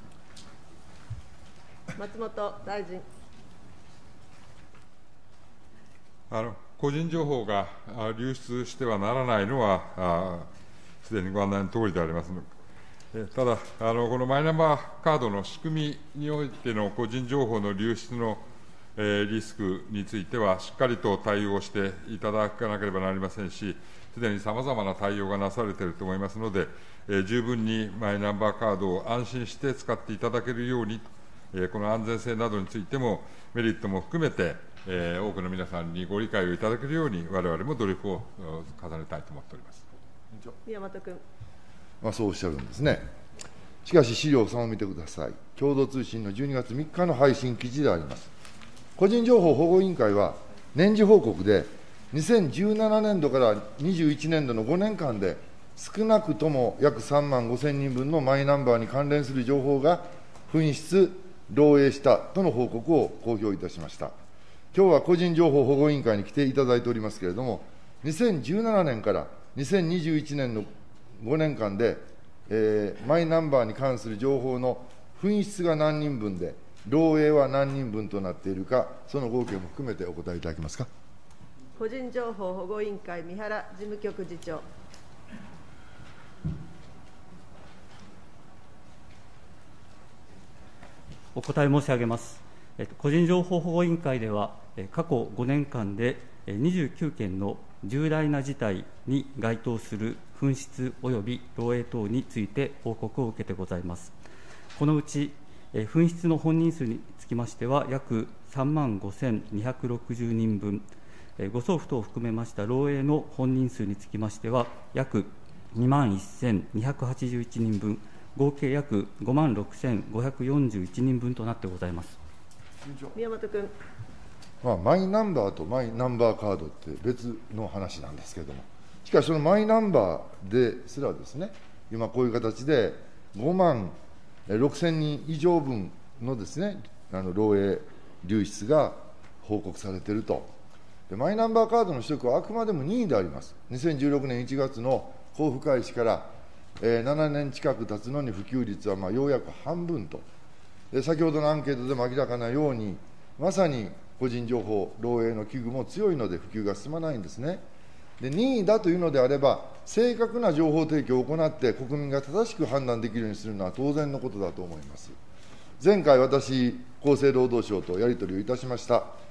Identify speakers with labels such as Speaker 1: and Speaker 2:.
Speaker 1: 松本大臣。
Speaker 2: あの個人情報が流出してはならないのは、すでにご案内のとおりでありますのただあの、このマイナンバーカードの仕組みにおいての個人情報の流出の、えー、リスクについては、しっかりと対応していただかなければなりませんし、すでにさまざまな対応がなされていると思いますので、えー、十分にマイナンバーカードを安心して使っていただけるように、えー、この安全性などについても、メリットも含めて、えー、多くの皆さんにご理解をいただけるように、われわれも努力を重ねたいと思っております
Speaker 1: 宮本君。
Speaker 3: まあ、そうおっしゃるんですね。しかし、資料3を見てください。共同通信の12月3日の配信記事であります。個人情報保護委員会は、年次報告で、2017年度から21年度の5年間で、少なくとも約3万5000人分のマイナンバーに関連する情報が紛失、漏洩したとの報告を公表いたしました。今日は個人情報保護委員会に来ていただいておりますけれども、2017年から2021年の5年間で、えー、マイナンバーに関する情報の紛失が何人分で、漏洩は何人分となっているか、その合計も含めてお答えいただけますか？
Speaker 1: 個人情報保護委員会、三原事務局次長。
Speaker 4: お答え申し上げます。個人情報保護委員会では、過去5年間で29件の重大な事態に該当する紛失及び漏洩等について報告を受けてございます。このうち、紛失の本人数につきましては、約3万5260人分、誤送付等を含めました漏洩の本人数につきましては、約2万1281人分、合計約5万6541人分となってございます。
Speaker 1: 宮本君。
Speaker 3: まあ、マイナンバーとマイナンバーカードって別の話なんですけれども、しかしそのマイナンバーですらですね、今こういう形で5万6000人以上分のですね、あの漏洩流出が報告されていると。でマイナンバーカードの取得はあくまでも任意であります。2016年1月の交付開始から、えー、7年近く経つのに普及率はまあようやく半分と。で先ほどのアンケートでも明らかなように、まさに個人情報漏洩の危惧も強いので普及が進まないんですね。で任意だというのであれば、正確な情報提供を行って、国民が正しく判断できるようにするのは当然のことだと思います。前回、私、厚生労働省とやり取りをいたしました、